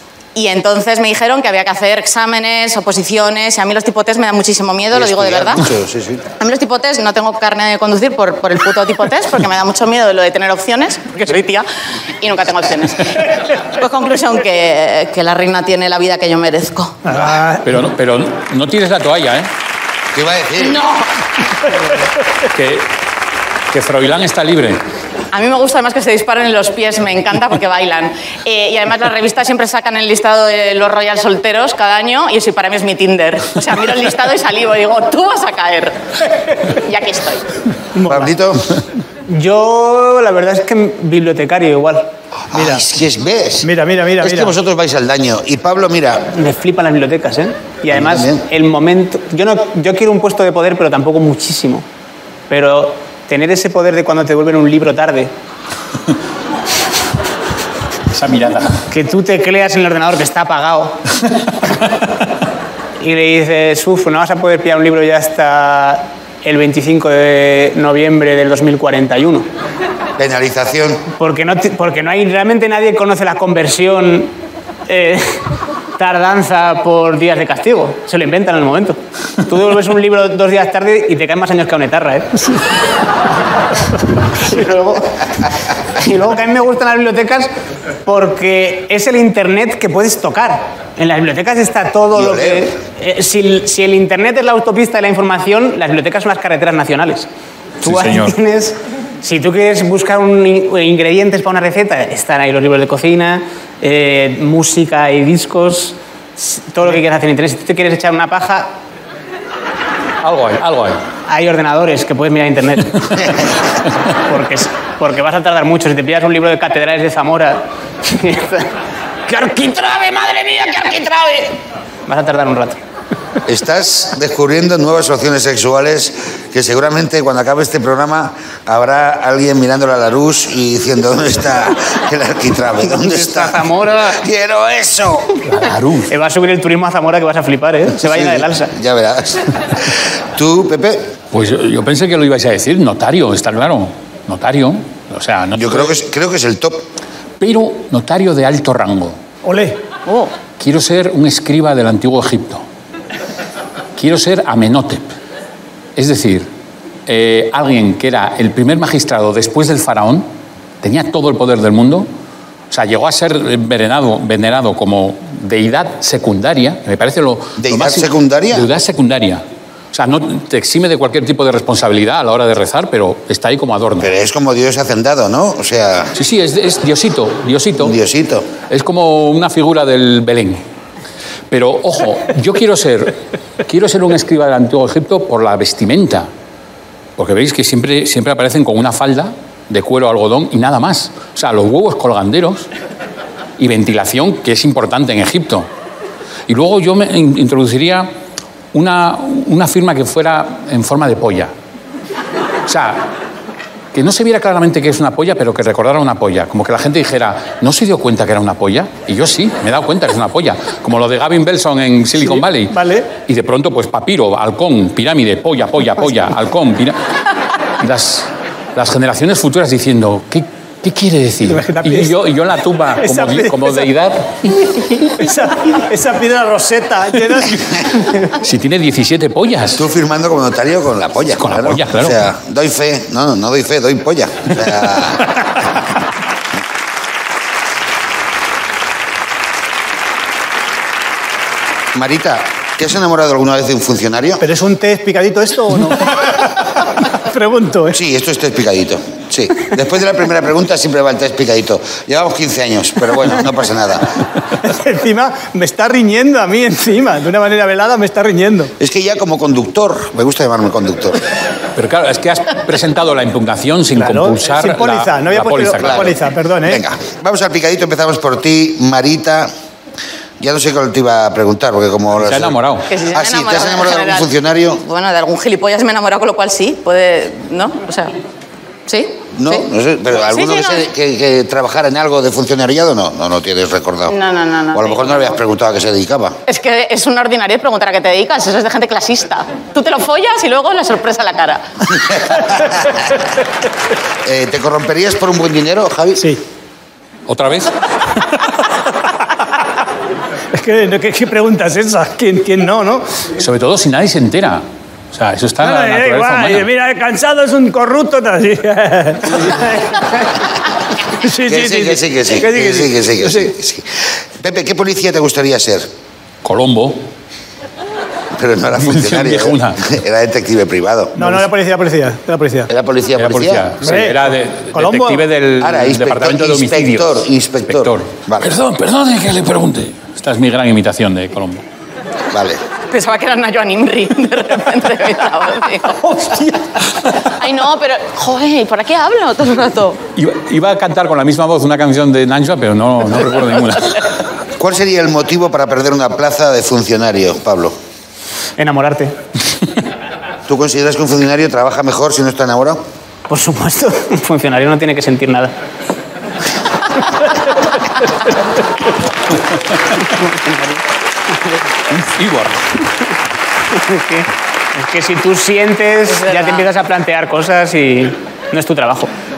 Y entonces me dijeron que había que hacer exámenes, oposiciones, y a mí los tipotes me dan muchísimo miedo, Y lo digo de estudiar verdad. mucho, sí, sí. A mí los tipo test no tengo carne de conducir por, por el puto tipo test, porque me da mucho miedo lo de tener opciones, porque soy tía y nunca tengo opciones. Pues conclusión, que, que la reina tiene la vida que yo merezco. Ah, Pero no, pero no tires la toalla, ¿eh? ¿Qué iba a decir? ¡No! Que, que Froilán está libre. A mí me gusta además que se disparen en los pies, me encanta porque bailan. Eh, y además las revistas siempre sacan el listado de los Royal Solteros cada año y ese para mí es mi Tinder. O sea, miro el listado y salivo y digo, tú vas a caer. Y aquí estoy. Pablito. Yo, la verdad es que bibliotecario igual. Mira. es que es, ¿ves? Mira, mira, mira, Es que mira. vosotros vais al daño. Y Pablo, mira, Me flipan las bibliotecas, ¿eh? Y además, también. el momento. Yo, no, yo quiero un puesto de poder, pero tampoco muchísimo. Pero tener ese poder de cuando te devuelven un libro tarde, Esa mirada. que tú tecleas en el ordenador que está apagado y le dices, uff, no vas a poder pillar un libro ya hasta el 25 de noviembre del 2041. penalización. Porque no, ti- porque no hay, realmente nadie conoce la conversión eh, tardanza por días de castigo. Se lo inventan en el momento. Tú devuelves un libro dos días tarde y te caen más años que a una etarra, ¿eh? Y luego, y luego que a mí me gustan las bibliotecas porque es el internet que puedes tocar. En las bibliotecas está todo Y lo que... oler. eh, si, el- si el internet es la autopista de la información, las bibliotecas son las carreteras nacionales. Tú Sí, ahí señor. tienes- Si tú quieres buscar un in- ingredientes para una receta, están ahí los libros de cocina, eh, música y discos, s- todo lo que quieras hacer en internet. Si tú te quieres echar una paja, Algo hay, algo hay. hay ordenadores que puedes mirar en internet. porque, es- porque vas a tardar mucho. Si te pillas un libro de catedrales de Zamora. ¡Qué arquitrabe, madre mía, qué arquitrabe! Vas a tardar un rato. Estás descubriendo nuevas opciones sexuales que seguramente cuando acabe este programa habrá alguien mirando a la luz y diciendo ¿dónde está el arquitrabe? ¿Dónde está Zamora? Quiero eso. Eh, va a subir el turismo a Zamora que vas a flipar, ¿eh? Se va a llenar el alza. Ya verás. Tú, Pepe, Pues yo, yo pensé que lo ibais a decir, notario, está claro. Notario. O sea, no, yo creo que es, creo que es el top. pero notario de alto rango. Olé. Oh, Quiero ser un escriba del antiguo Egipto. Quiero ser Amenhotep. Es decir, eh, alguien que era el primer magistrado después del faraón, tenía todo el poder del mundo, o sea, llegó a ser venerado, venerado como deidad secundaria, que me parece lo, lo ¿Deidad más- secundaria? Deidad secundaria. O sea, no te exime de cualquier tipo de responsabilidad a la hora de rezar, pero está ahí como adorno. Pero es como Dios hacendado, ¿no? O sea, Sí, sí, es, es Diosito, Diosito. un diosito. Es como una figura del Belén. Pero ojo, yo quiero ser, quiero ser un escriba del Antiguo Egipto por la vestimenta. Porque veis que siempre, siempre aparecen con una falda de cuero algodón y nada más. O sea, los huevos colganderos y ventilación, que es importante en Egipto. Y luego yo me in- introduciría una, una firma que fuera en forma de polla. O sea, que no se viera claramente que es una polla, pero que recordara una polla. Como que la gente dijera, ¿no se dio cuenta que era una polla? Y yo sí, me he dado cuenta que es una polla. Como lo de Gavin Belson en Silicon Sí, Valley. vale. Y de pronto, pues papiro, halcón, pirámide, polla, polla, polla, halcón, pirámide. Las, las generaciones futuras diciendo, ¿qué, qué quiere decir? Imagínate Y eso. yo, y yo en la tumba, Esa como, di- pi- como esa- deidad, Esa, esa piedra roseta. llena- si tiene 17 pollas. Tú firmando como notario con la polla. Con la polla, claro. O sea, doy fe. No, no, no doy fe, doy polla. O sea... Marita, ¿te has enamorado alguna vez de un funcionario? ¿Pero es un test picadito esto o no? Pregunto, ¿eh? Sí, esto es test picadito. Sí. Después de la primera pregunta siempre va el test picadito. Llevamos 15 años, pero bueno, no pasa nada. encima me está riñendo a mí encima. De una manera velada me está riñendo. Es que ya como conductor, me gusta llamarme conductor. Pero claro, es que has presentado la impugnación sin Claro, compulsar sin póliza, la, no había la puesto póliza. la póliza, perdón, ¿eh? Venga, vamos al picadito, empezamos por ti, Marita. Ya no sé qué te iba a preguntar, porque como... Se ha enamorado. Que si se Ah, han sí, ¿te has en enamorado de algún general. funcionario? Bueno, de algún gilipollas me he enamorado, con lo cual sí, puede, ¿no? O sea, ¿sí? No, ¿Sí? no sé, pero Sí, alguno sí, que, no. se- que- que trabajara en algo de funcionariado, no, no, no tienes recordado. No, no, no, no. o a lo mejor no le habías preguntado a qué se dedicaba. Es que es un ordinario preguntar a qué te dedicas, eso es de gente clasista. Tú te lo follas y luego la sorpresa a la cara. Eh, ¿Te corromperías por un buen dinero, Javi? Sí. ¿Otra vez? Es que, no, ¿qué, qué pregunta es esa? ¿Quién, quién no, no? Sobre todo si nadie se entera. O sea, eso está en la Ah, da naturaleza igual, humana. dice, mira, el cansado es un corrupto. tal, sí. Sí, Que sí, que sí, que sí, que sí, que sí, que sí, que sí. Pepe, ¿qué policía te gustaría ser? Colombo. Pero no era funcionario, ¿eh? Viejo una. era detective privado. No, no, la policía, la policía, la policía. Era policía, Era policía. policía. Sí, Hombre, era de- Colombo. detective del Ahora, inspector, departamento de homicidios. inspector, inspector. Vale. Perdón, perdone que le pregunte. Esta es mi gran imitación de Colombo. Vale. Pensaba que era una Joan Imri, de repente. me estaba diciendo. Ay, no, pero, joder, ¿y ¿para qué hablo todo el rato? Iba, iba a cantar con la misma voz una canción de Nanjua, pero no, no recuerdo ninguna. ¿Cuál sería el motivo para perder una plaza de funcionario, Pablo? Enamorarte. ¿Tú consideras que un funcionario trabaja mejor si no está enamorado? Por supuesto. Un funcionario no tiene que sentir nada. Igor. Es que, es que si tú sientes, ya verdad. te empiezas a plantear cosas y no es tu trabajo.